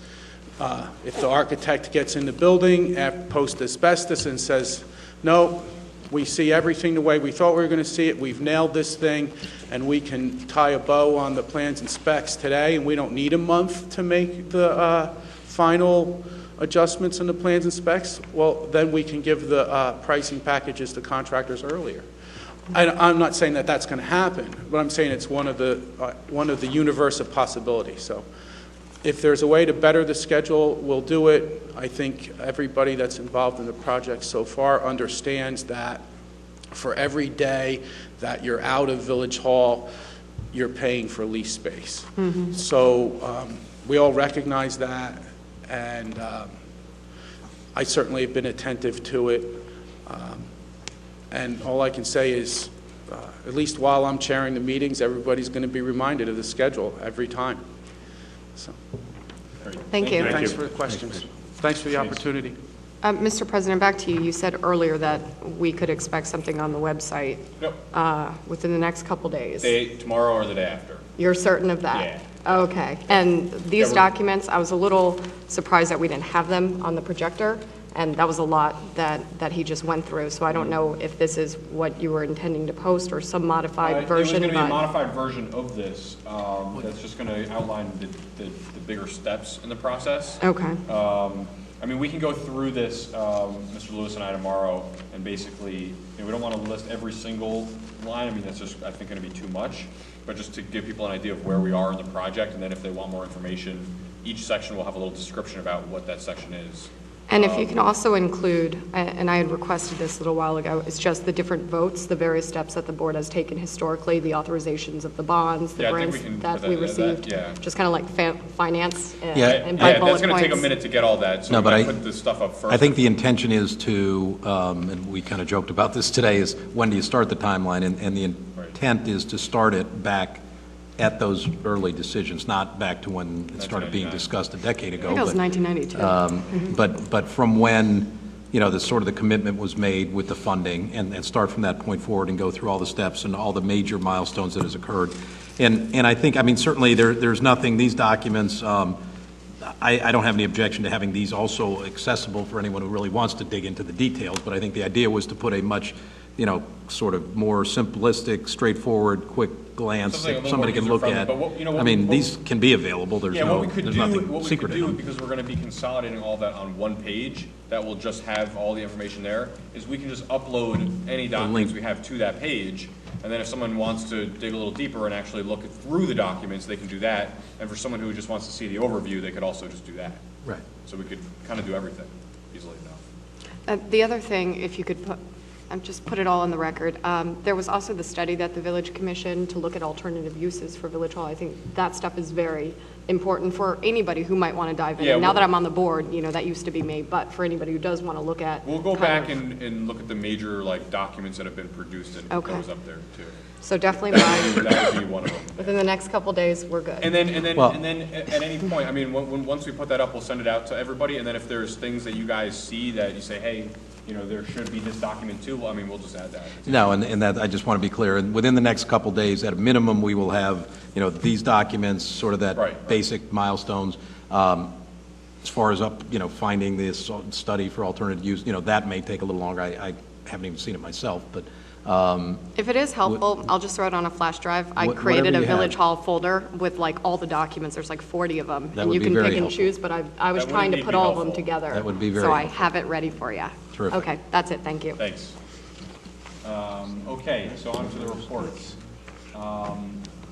Uh, If the architect gets in the building, af- post asbestos and says, no, we see everything the way we thought we were going to see it, we've nailed this thing, and we can tie a bow on the plans and specs today, and we don't need a month to make the uh, final adjustments in the plans and specs, well, then we can give the uh, pricing packages to contractors earlier. I, I'm not saying that that's going to happen, but I'm saying it's one of the, uh, one of the universe of possibilities, so. If there's a way to better the schedule, we'll do it. I think everybody that's involved in the project so far understands that for every day that you're out of Village Hall, you're paying for lease space. So um, we all recognize that, and um, I certainly have been attentive to it. Um, And all I can say is, uh, at least while I'm chairing the meetings, everybody's going to be reminded of the schedule every time. So, Thank you. Thanks for the questions. Thanks for the opportunity. Uh, Mr. President, back to you. You said earlier that we could expect something on the website Yep. uh, within the next couple days. Day, tomorrow or the day after. You're certain of that? Okay. And these Government- documents, I was a little surprised that we didn't have them on the projector, and that was a lot that, that he just went through. So I don't know if this is what you were intending to post or some Uh, modified It was version, gonna be a but modified version of this, um, that's just gonna outline the, the, the bigger steps in the process. Okay. Um, I mean, we can go through this, um, Mr. Lewis and I tomorrow, and basically, you know, we don't wanna list every single line, I mean, that's just, I think, gonna be too much. But just to give people an idea of where we are in the project, and then if they want more information, each section will have a little description about what that section is. And if you Um, can also include, a- and I had requested this a little while ago, it's just the different votes, the various steps that the board has taken historically, the authorizations of the bonds, the Yeah, I think grants we can that put we that- that- received. yeah. Just kind of like fa- finance uh, Yeah. and by Yeah, that's bullet gonna take a points. minute to get all that, so No, we but gotta I- put this stuff up first. I think the intention is to, um, and we kind of joked about this today, is when do you start the timeline? And, and the Right. intent is to start it back at those early decisions, not back to when it started being 1999. discussed a decade ago. I think it was but- 1992. Um, But, but from when, you know, the sort of the commitment was made with the funding, and, and start from that point forward and go through all the steps and all the major milestones that has occurred. And, and I think, I mean, certainly, there, there's nothing, these documents, um, I, I don't have any objection to having these also accessible for anyone who really wants to dig into the details, but I think the idea was to put a much, you know, sort of more simplistic, straightforward, quick glance Something a that little somebody more can look user-friendly, at. but what- you know, I what- mean, what- these can be available, there's Yeah, what no, we could there's do, nothing what we could secret in them. do, because we're gonna be consolidating all that on one page, that will just have all the information there, is we can just upload any documents we have to that page, and then if someone wants to dig a little deeper and actually look through the documents, they can do that, and for someone who just wants to see the overview, they could also just do that. Right. So we could kind of do everything easily enough. Uh, The other thing, if you could put, um, just put it all on the record, um, there was also the study that the village commissioned to look at alternative uses for Village Hall. I think that stuff is very important for anybody who might want to dive in. Yeah, And Now we'll- that I'm on the board, you know, that used to be me, but for anybody who does want to look at. We'll go kind back of- and, and look at the major, like, documents that have been produced and Okay. those up there, too. So definitely by, That would be one of them. within the next couple days, we're good. And then, and then, Well- and then, a- at any point, I mean, when, when, once we put that up, we'll send it out to everybody, and then if there's things that you guys see that you say, hey, you know, there should be this document too, well, I mean, we'll just add that. No, and, and that, I just want to be clear, and within the next couple days, at a minimum, we will have, you know, these documents, sort of Right, right. that basic milestones. Um, As far as up, you know, finding this study for alternative use, you know, that may take a little longer. I, I haven't even seen it myself, but, If it is helpful, I'll just throw it on a flash drive. I Wha- created whatever a you have. Village Hall folder with like all the documents, there's like 40 of them. That and would you be can very pick and helpful. choose. But I, I was That would trying to indeed put be all of them helpful. together. That would be So very I helpful. have it ready for you. Terrific. Okay, that's it, thank you. Thanks. Um, okay, so on to the reports.